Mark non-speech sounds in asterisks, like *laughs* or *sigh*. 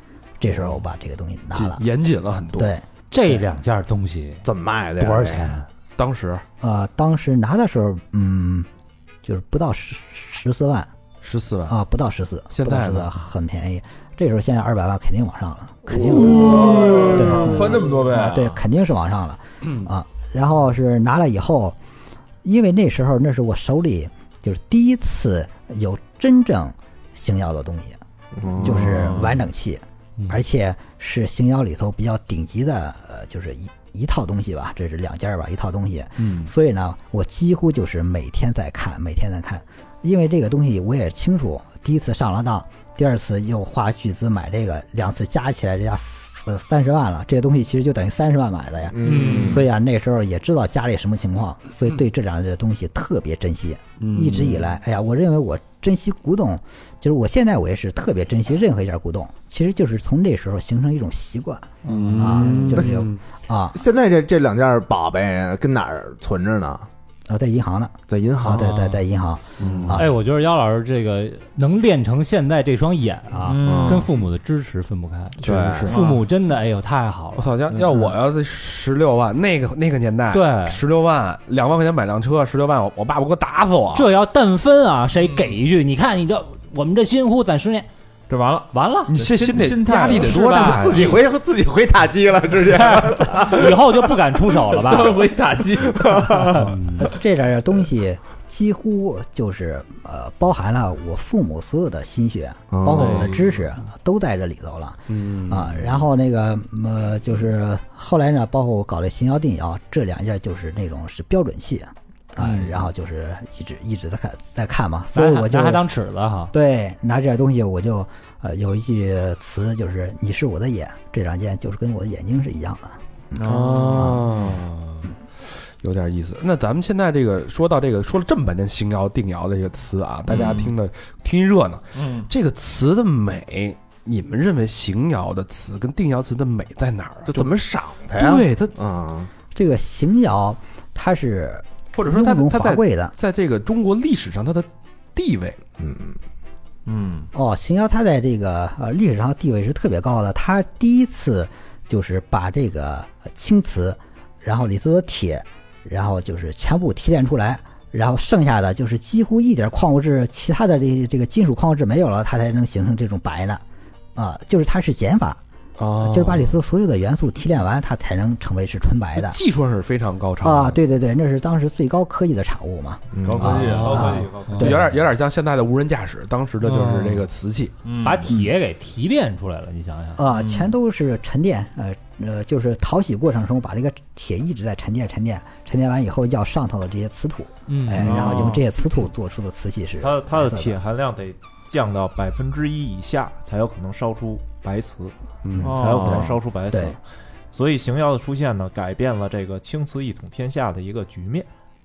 这时候我把这个东西拿紧了，严谨了很多。，对，这两件东西怎么卖的呀？多少钱？当时呃，当时拿的时候，嗯，就是不到十十四万，十四万，啊，不到十四，现不到在14呢很便宜。这时候现在二百万肯定往上了，肯定对翻这么多倍嗯啊，啊，对，肯定是往上了啊。然后是拿了以后，因为那时候那是我手里就是第一次有真正邢窑的东西，嗯就是完整器，嗯而且是邢窑里头比较顶级的，呃，就是一一套东西吧，这是两件儿吧，一套东西。嗯，所以呢，我几乎就是每天在看，每天在看，因为这个东西我也清楚，第一次上了当，第二次又花巨资买这个，两次加起来这要四三十万了，这个东西其实就等于三十万买的呀。嗯，所以啊，那时候也知道家里什么情况，所以对这两件东西特别珍惜。嗯一直以来，哎呀，我认为我珍惜古董，就是我现在我也是特别珍惜任何一件古董，其实就是从这时候形成一种习惯嗯啊，就是啊现在这这两件宝贝跟哪儿存着呢？啊，在银行呢，在银啊，行。在在在银行嗯啊哎，，我觉得姚老师这个能练成现在这双眼啊，嗯跟父母的支持分不开。嗯确实是。嗯父母真的，哎呦，太好我操！了。要要我要这十六万，那个那个年代，对十六万，两万块钱买辆车，十六万，我我爸不给我打死我，这要但分啊，谁给一句？你看你这，我们这辛苦攒十年，这完了，完了，你这嗯心心得态压力得是多大吧呀？自己回自己回打击了，直接以后就不敢出 *laughs* 手了吧？回打击，呃这点儿东西几乎就是呃，包含了我父母所有的心血，哦嗯包括我的知识都在这里头了嗯啊。然后那个嗯呃，就是后来呢，包括我搞了邢窑定窑，这两件就是那种是标准器啊，嗯然后就是一直一直在看在看嘛，所以拿我就拿它当尺子哈。对拿这点东西我就呃有一句词就是“你是我的眼”，这两件就是跟我的眼睛是一样的。哦，啊有点意思。那咱们现在这个说到这个，说了这么半天“邢窑”“定窑”这个词啊，大家听的、听一热闹。嗯，这个词的美，你们认为邢窑的词跟定窑词的美在哪儿啊？这怎么赏他呀？对它，啊，这个邢窑它是或者说它雍容它华在贵的。在这个中国历史上它的地位，嗯，嗯，哦，邢窑它在这个呃历史上地位是特别高的，它第一次就是把这个呃青瓷，然后里头的铁然后就是全部提炼出来，然后剩下的就是几乎一点矿物质，其他的这这个金属矿物质没有了，它才能形成这种白呢。啊，就是它是减法，啊就是把里头所有的元素提炼完，它才能成为是纯白的。技术上是非常高超啊，的，对对对，那是当时最高科技的产物嘛。嗯高科技，啊高科技，啊高科技，就有点有点像现在的无人驾驶，当时的就是这个瓷器，嗯把铁给提炼出来了，你想想，啊，嗯全都是沉淀，呃呃，就是淘洗过程中把这个铁一直在沉淀沉淀，沉淀完以后要上头的这些瓷土，嗯哎，然后用这些瓷土做出的瓷器是它它的白色的铁含量得降到百分之一以下，才有可能烧出白瓷，嗯哦才有可能烧出白瓷对。所以邢窑的出现呢，改变了这个青瓷一统天下的一个局面。